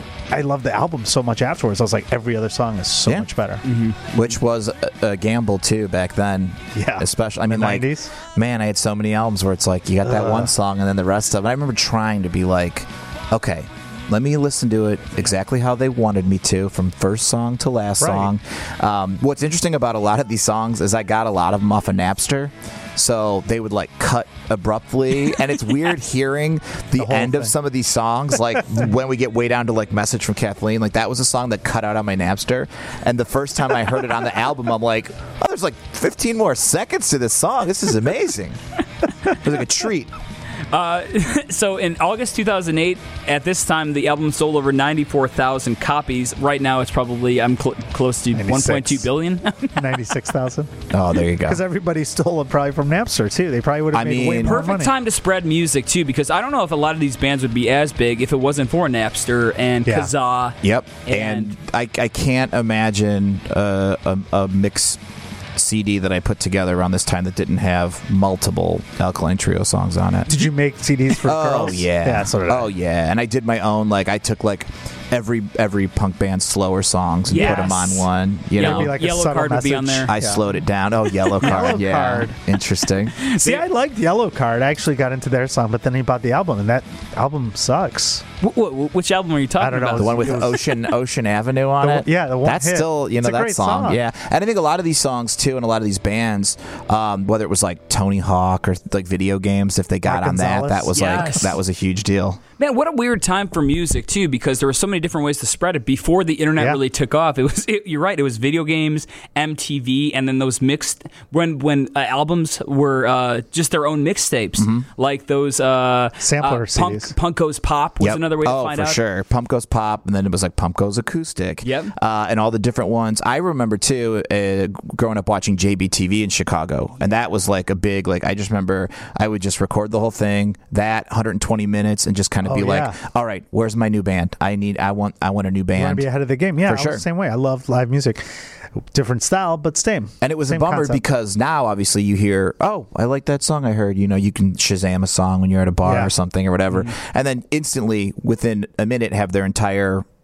I loved the album so much afterwards. I was like, every other song is so Yeah. Mm-hmm. much better. which was a, a gamble too back then. Yeah. especially I mean, The like, 90s? man, I had so many albums where it's like you got that one song and then the rest of it. I remember trying to be like, okay. Let me listen to it exactly how they wanted me to, from first song to last Right. song. Um, what's interesting about a lot of these songs is I got a lot of them off of Napster, so they would like cut abruptly, and it's weird hearing the, whole end of thing. some of these songs. Like when we get way down to like "Message from Kathleen," like that was a song that cut out on my Napster, and the first time I heard it on the album, I'm like, "Oh, there's like 15 more seconds to this song. This is amazing." It was like a treat. So in August 2008, at this time, the album sold over 94,000 copies. Right now, it's probably I'm cl- close to 96. 1.2 billion. 96,000. Oh, there you go. Because everybody stole it probably from Napster, too. They probably would I have made way mean- more Perfect money. time to spread music too, because I don't know if a lot of these bands would be as big if it wasn't for Napster and Yeah. Kazaa. Yep. And- And, I, I can't imagine uh, a, a mix CD that I put together around this time that didn't have multiple Alkaline Trio songs on it. Did you make CDs for Oh girls? yeah. Yeah, so did I. oh yeah. And I did my own. Like I took like every every punk band's slower songs and put 'em put Yes. them on one. You Yeah. know. It'd be like a Yellow subtle Card would be on message. there. Oh, I slowed it down. Oh, yellow Yellow card. yeah, Card. interesting. See, I liked Yellow Card. I actually got into their song, but then he bought the album, and that album sucks. Wh- wh- which album are you talking I don't know. about? The one with Ocean Ocean Avenue on The one- it. yeah, the one That's hit. still you It's know a that great song. song. Yeah, and I think a lot of these songs too, and a lot of these bands, um, whether it was like Tony Hawk or like video games, if they got Mike on that, Gonzalez. that was Yes. like that was a huge deal. Man, what a weird time for music too, because there were so many different ways to spread it before the internet Yeah. really took off. It was it, you're right. It was video games, MTV, and then those mixed when when uh, albums were uh, just their own mixtapes, like those uh, Mm-hmm. Sampler uh, Punk, CDs. Punk Goes Pop was Yep. another way to oh, find for out. sure. Pump goes pop, and then it was like pump goes acoustic. Yep. Uh, and all the different ones. I remember too, uh, growing up watching JBTV in Chicago, and that was like a big like. I just remember I would just record the whole thing, that 120 minutes, and just kind of Oh, be like, yeah. "All right, where's my new band? I need, I want, I want a new You want band." to be ahead of the game. Yeah, I was sure. the same way. I love live music. Different style, but same. And it was Same a bummer concept. because now obviously you hear, oh, I like that song I heard. You know, you can Shazam a song when you're at a bar Yeah. Mm-hmm. or something or whatever, and then instantly within a minute have their entire